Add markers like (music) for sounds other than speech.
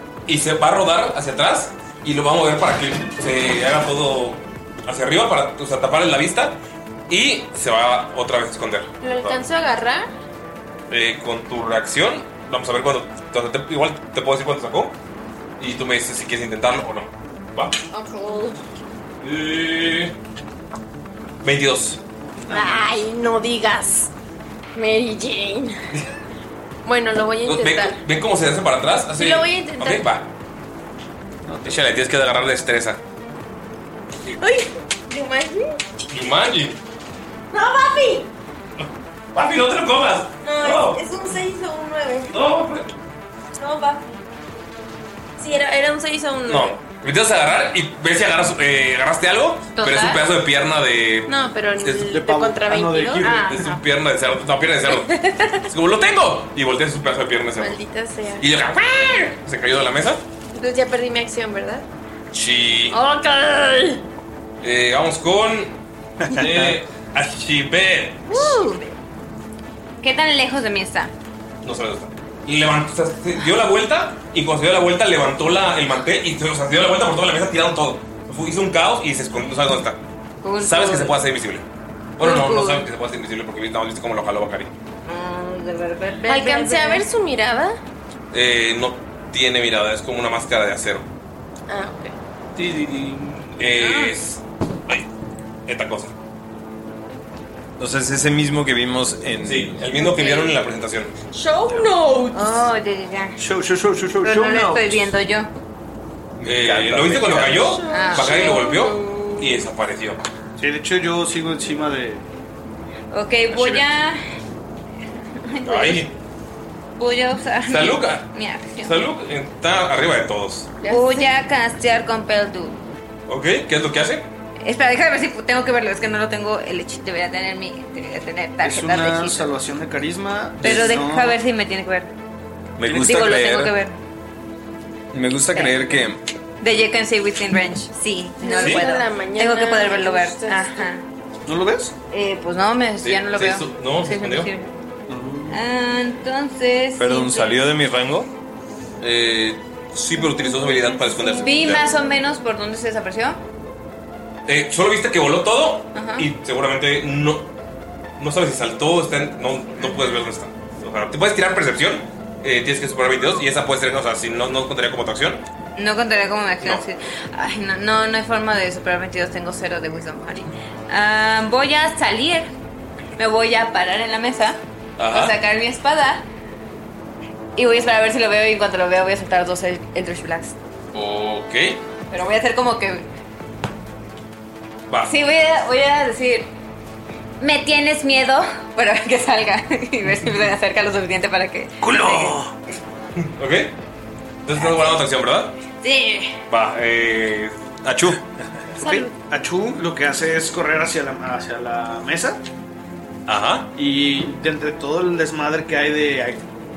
y se va a rodar hacia atrás y lo va a mover para que se haga todo hacia arriba, para o sea, taparle la vista y se va otra vez a esconder. ¿Lo alcanzo a agarrar? Eh, con tu reacción, vamos a ver cuándo. cuando te- igual te puedo decir cuánto sacó y tú me dices si quieres intentarlo o no. Va. Eh, 22. Ay, no digas. Mary Jane. Bueno, lo voy a ¿Ven, intentar. ven cómo se hace para atrás? Sí, lo voy a intentar. Ok, va. Échale, tienes que agarrar destreza. ¡Ay! ¿Te imaginas? Yumanji. ¡No, papi! Papi, no te lo comas. No, es, es un 6 o un 9. No, pues. No, papi. Sí, era, era un 6 o un 9. No. Empiezas a agarrar y ves si agarras, eh, agarraste algo, pero es un Total. pedazo de pierna de. No, pero el Es de contra 22. Ah, Es un pierna de cerdo. No, pierna de cerdo. (laughs) es como, ¡lo tengo! Y volteas un pedazo de pierna de cerdo. maldita sea. Y "Ah, llega. Se cayó de la mesa. Entonces ya perdí mi acción, ¿verdad? Sí. Ok. Eh, vamos con. (laughs) Eh, Ashibet. ¿Qué tan lejos de mí está? No sabe dónde está. Y levantó, o sea, se dio la vuelta y cuando se dio la vuelta levantó la, el mantel y o sea, se dio la vuelta por toda la mesa, tiraron todo. Fue- hizo un caos y se escondió, no sabes dónde está. Sabes que se puede hacer invisible. Bueno, no, no sabes que se puede hacer invisible porque nada más viste cómo lo jaló Bacari. ¿Alcancé a ver su mirada? Eh, no tiene mirada, es como una máscara de acero. Ah, ok. Es. Ay, esta cosa. Entonces ese mismo que vimos en. Sí, el mismo que vieron en la presentación. Show notes. Oh, ya, ya, ya. Show, show, show, show, show, Pero show. no lo now. estoy viendo yo. Eh, ¿Lo viste cuando cayó? Ah. Bacari lo golpeó y desapareció. Sí, de hecho yo sigo encima de. Ok, voy a. Ahí. Voy a usar. mi- Saluca. Mi acción. Salud está arriba de todos. Voy a castear con Peldu. ¿Ok? ¿Qué es lo que hace? Espera, déjame ver si pu- tengo que verlo. Es que no lo tengo el hechizo. Debería tener mi. Debería tener Es tarjeta de una hechizo. salvación de carisma. Pero de no- deja ver si me tiene que ver. Me gusta Digo, lo creer. tengo que ver. Me gusta creer que. The you can see within range. Sí, no ¿Sí? lo puedo. A la mañana tengo que poder verlo ver. me gusta Ajá. ¿No lo ves? Eh, pues no, me, Sí, ya no lo se veo. hizo- no, se Sí, es escondió. imposible. Ah, entonces. Perdón, sí, ¿salió de mi rango? Eh, sí, pero utilizó su habilidad para esconderse. Vi Ya. más o menos por dónde se desapareció. Eh, solo viste que voló todo Ajá. y seguramente no, no sabes si saltó, está en- no, no puedes ver dónde está. O sea, te puedes tirar percepción, eh, tienes que superar 22 y esa puede ser, o sea, si no, no contaría como tu acción, No contaría como me acción. sí. Ay, no, no, no hay forma de superar 22. Tengo cero de Wisdom Honey. Ah, voy a salir. Me voy a parar en la mesa. Ajá. Voy a sacar mi espada. Y voy a esperar a ver si lo veo. Y en cuanto lo veo, voy a soltar dos El- Eldritch Blacks. Ok. Pero voy a hacer como que. Va. Sí, voy a, voy a decir. ¿Me tienes miedo? (laughs) Para ver que salga. Y ver si me acerca lo suficiente para que. ¡Culo! (laughs) Ok. Entonces estás guardando tu acción, ¿verdad? Sí. Va, eh. Achú. Ok, Achu lo que hace es correr hacia la, hacia la mesa. Ajá. Y de entre todo el desmadre que hay de hay